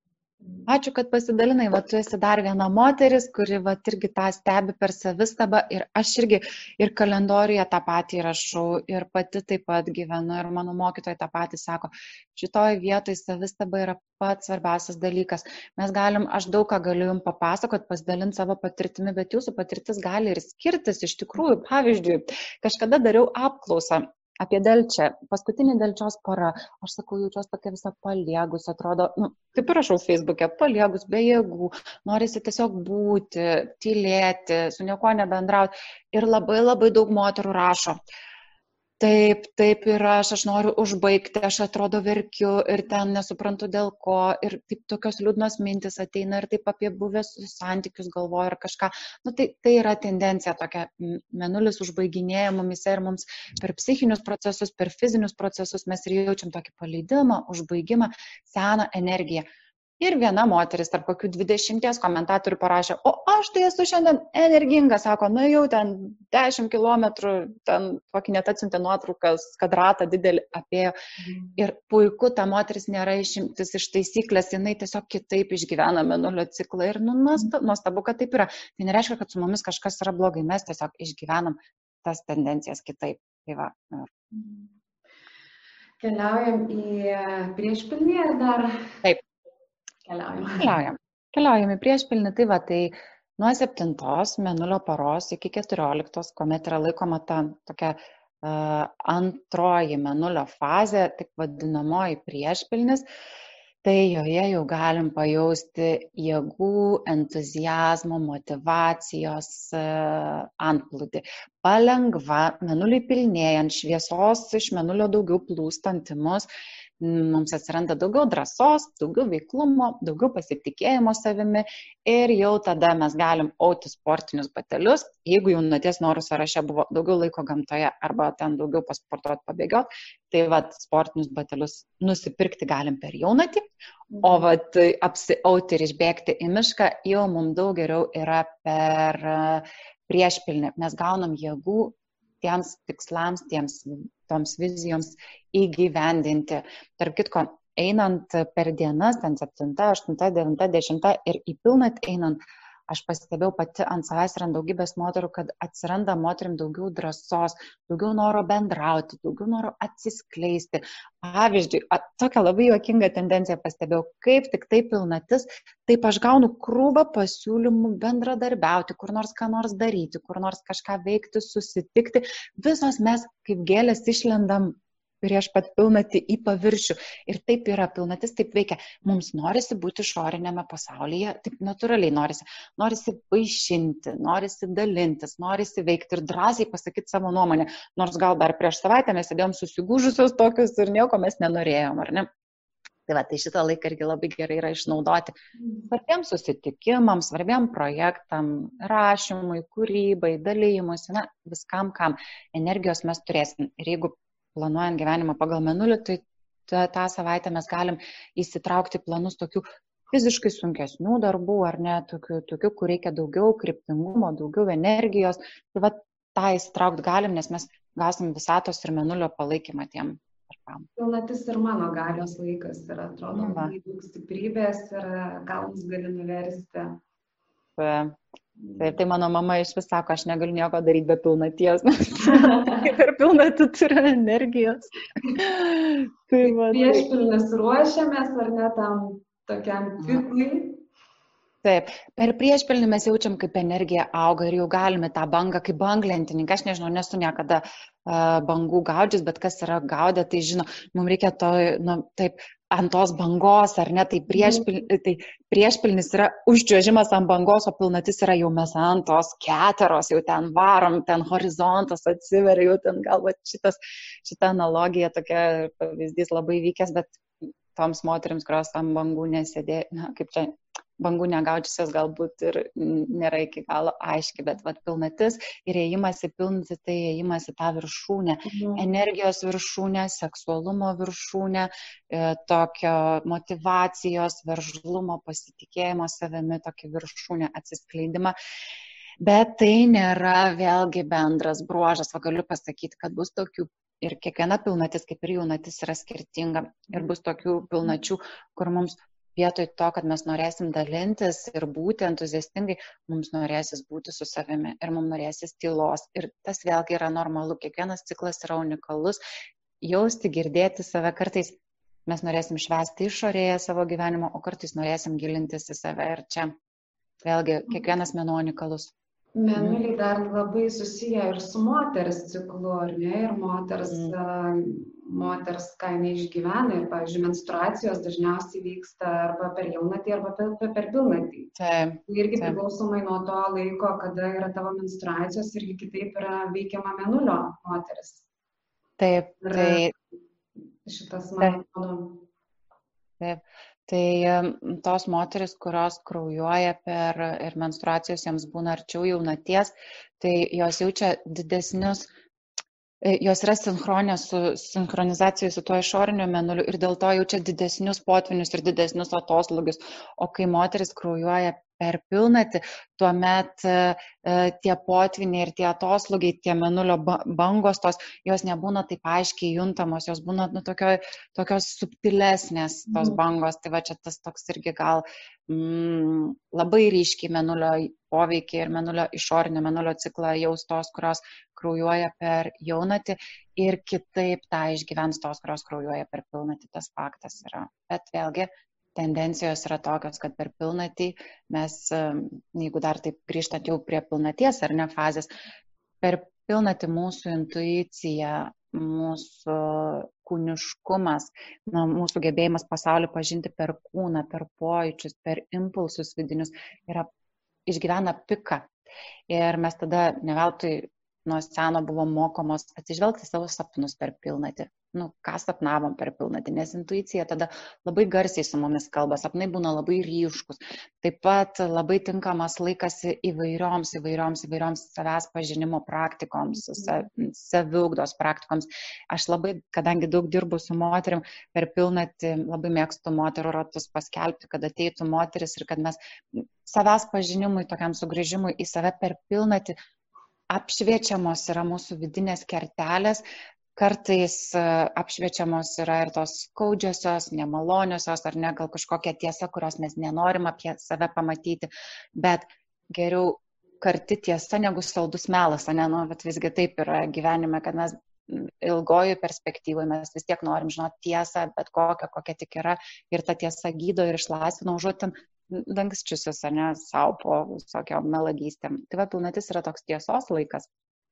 Ačiū, kad pasidalinai, va, tu esi dar viena moteris, kuri va, irgi tą stebi per savistabą ir aš irgi ir kalendoriuje tą patį rašau ir pati taip pat gyvenu ir mano mokytojai tą patį sako, šitoje vietoje savistaba yra pats svarbiausias dalykas. Mes galim, aš daug ką galiu jums papasakot, pasidalinti savo patirtimi, bet jūsų patirtis gali ir skirtis iš tikrųjų. Pavyzdžiui, kažkada dariau apklausą apie delčią. Paskutinė delčios para aš sakau jaučiuos tokia visa paliegus atrodo nu kaip ir rašau feisbuke paliegus be jėgų norisi tiesiog būti tylėti su niekuo nebendraut. Ir labai labai daug moterų rašo taip taip ir aš aš noriu užbaigti aš atrodo verkiu ir ten nesuprantu dėl ko ir taip tokios liūdnos mintys ateina ir taip apie buvęs santykius galvoju ar kažką. Nu tai tai yra tendencija tokia mėnulis užbaiginėja mumyse ir mums per psichinius procesus per fizinius procesus mes ir jaučiam tokį paleidimą užbaigimą seną energiją ir viena moteris tarp kokių dvidešimties komentatorių parašė o aš tai esu šiandien energinga sako nuėjau ten dešimt kilometrų ten kokį net atsiuntė nuotraukas kad ratą didelį apėjo mhm. ir puiku ta moteris nėra išimtis iš taisyklės jinai tiesiog kitaip išgyvena mėnulio ciklą ir nu nuostabu kad taip yra tai nereiškia kad su mumis kažkas yra blogai mes tiesiog išgyvenam tas tendencijas kitaip tai va mhm. Keliaujam į priešpilnį ar dar? Taip. Keliaujam. Keliaujam. Keliaujam į priešpilnį, tai va, tai nuo 7 mėnulio paros iki 14, kuomet yra laikoma ta tokia uh, antroji mėnulio fazė, taip vadinamoji priešpilnis, tai joje jau galim pajausti jėgų, entuzijazmo, motivacijos uh, antplūdį. Palengva, mėnuliui pilnėjant, šviesos iš mėnulio daugiau plūstant į mus, uh, mums atsiranda daugiau drąsos, daugiau veiklumo, daugiau pasitikėjimo savimi ir jau tada mes galim auti sportinius batelius. Jeigu jau nuties norų sąraše buvo daugiau laiko gamtoje arba ten daugiau pasportuoti, pabėgioti, tai vad sportinius batelius nusipirkti galim per jaunatį, o mhm. vad apsiauti ir išbėgti į mišką jau mums daug geriau yra per priešpilnį. Mes gaunam jėgų tiems tikslams, tiems toms vizijoms įgyvendinti. Tarp kitko, einant per dienas, ten 7, 8, 9, 10 ir į pilnat einant, aš pastebėjau pati ant savęs ir ant daugybės moterų, kad atsiranda moterim daugiau drąsos, daugiau noro bendrauti, daugiau noro atsiskleisti. Pavyzdžiui, tokią labai juokingą tendenciją pastebėjau, kaip tik tai pilnatis, taip aš gaunu krūvą pasiūlymų bendradarbiauti, kur nors ką nors daryti, kur nors kažką veikti, susitikti. Visos mes kaip gėlės išlendam prieš pat pilnatį į paviršių. Ir taip yra, pilnatis taip veikia. Mums norisi būti išorinėme pasaulyje, taip natūraliai norisi. Norisi vaišinti, norisi dalintis, norisi veikti ir drąsiai pasakyti savo nuomonę. Nors gal dar prieš savaitę mes sėdėjom susigūžusios tokius ir nieko mes nenorėjom, ar ne? Tai va, tai šitą laiką irgi labai gerai yra išnaudoti svarbiems susitikimams, svarbiam projektam, rašymui, kūrybai, dalymuisi, na, viskam, kam energijos mes turėsim. Ir jeigu planuojant gyvenimą pagal menulį, tai tą, tą savaitę mes galim įsitraukti planus tokių fiziškai sunkesnių darbų, ar ne, tokių, tokių kur reikia daugiau kryptingumo, daugiau energijos. Tai va tą įsitraukti galim, nes mes gausim visatos ir menulio palaikymą tiem darbam. Pilnatis ir mano galios laikas ir atrodo, nu, daug stiprybės ir kalnus gali nuversti. Taip, tai mano mama iš vis sako, aš negaliu nieko daryti be pilnaties, kaip ir pilnatį turiu energijos. tai va, prieš pilnas ruošiamės ar ne tam tokiam ciklui. Taip, per priešpilnį mes jaučiam, kaip energija auga ir jau galime tą bangą, kaip banglentininką, aš nežinau, nesu niekada bangų gaudžius, bet kas yra gaudę, tai žino, mums reikia to, nu, taip, ant tos bangos, ar ne, tai, priešpil, mhm. tai priešpilnis yra užčiuožimas ant bangos, o pilnatis yra jau mes ant tos keteros, jau ten varom, ten horizontas atsiveria, jau ten galbūt šitas, šita analogija tokia pavyzdys labai vykęs, bet toms moteriams, kurios ant bangų nesėdė, na, kaip čia bangų negaudžiusios galbūt ir nėra iki galo aiški, bet vat, pilnatis ir ėjimas į pilnatį, tai ėjimas į tą viršūnę, mhm. energijos viršūnę, seksualumo viršūnę, e, tokio motivacijos, veržlumo, pasitikėjimo savimi, tokį viršūnę atsiskleidimą. Bet tai nėra vėlgi bendras bruožas, o galiu pasakyti, kad bus tokių ir kiekviena pilnatis, kaip ir jaunatis, yra skirtinga. Ir bus tokių pilnačių, kur mums vietoj to, kad mes norėsim dalintis ir būti entuziastingai, mums norėsis būti su savimi ir mums norėsis tylos. Ir tas vėlgi yra normalu, kiekvienas ciklas yra unikalus. Jausti, girdėti save kartais mes norėsim švęsti išorėje savo gyvenimo, o kartais norėsim gilintis į save. Ir čia vėlgi kiekvienas menu unikalus. Mėnuliai dar labai susiję ir su moters ciklu, ar ne? Ir moters, mm. Moters ką jinai išgyvena. Ir, pavyzdžiui, menstruacijos dažniausiai vyksta arba per jaunatį, arba per, per pilnatį. Taip. Irgi taip. priklausomai nuo to laiko, kada yra tavo menstruacijos, irgi kitaip yra veikiama mėnulio moteris. Taip, tai šitas, man atrodo, Taip. Tai tos moteris, kurios kraujuoja per ir menstruacijos jiems būna arčiau jaunaties, tai jos jaučia didesnius, e, jos yra sinchronė su sinchronizacija su tuo išoriniu menuliu ir dėl to jaučia didesnius potvinius ir didesnius atoslūgius. O kai moteris kraujuoja per pilnatį, tuomet e, e, tie potviniai ir tie atoslūgiai, tie menulio bangos, tos, jos nebūna taip aiškiai juntamos, jos būna nu, tokio, tokios subtilesnės tos bangos. Tai va čia tas toks irgi gal mm, labai ryškiai menulio poveikiai ir menulio išorinio menulio ciklą jaus tos, kurios kraujuoja per jaunatį ir kitaip tą išgyvens tos, kurios kraujuoja per pilnatį. Tas faktas yra. Bet vėlgi, tendencijos yra tokios, kad per pilnatį mes, jeigu dar taip grįžtant jau prie pilnaties ar ne fazės, per pilnatį mūsų intuicija, mūsų kūniškumas, na, mūsų gebėjimas pasaulį pažinti per kūną, per pojūčius, per impulsus vidinius yra išgyvena piką. Ir mes tada neveltui nuo seno buvom mokomos atsižvelgti savo sapnus per pilnatį nu, ką sapnavom per pilnatį, nes intuicija tada labai garsiai su mumis kalba, sapnai būna labai ryškus. Taip pat labai tinkamas laikas įvairioms, įvairioms, įvairioms savęs pažinimo praktikoms, saviugdos praktikoms. Aš labai, kadangi daug dirbu su moterim, per pilnatį labai mėgstu moterų ratus paskelbti, kad ateitų moteris ir kad mes savęs pažinimui, tokiam sugrįžimui į save per pilnatį apšviečiamos yra mūsų vidinės kertelės, kartais e, apšviečiamos yra ir tos skaudžiosios, nemaloniosios ar ne gal kažkokia tiesa, kurios mes nenorim apie save pamatyti, bet geriau karti tiesa negu saldus melas, ne, nu, bet visgi taip yra gyvenime, kad mes ilgojų perspektyvoje mes vis tiek norim žinoti tiesą, bet kokią, kokia tik yra, ir ta tiesa gydo ir išlaisvina, užuot ten dangščiusius, ar ne, savo po visokiam melagystėm. Tai va, pilnatis yra toks tiesos laikas.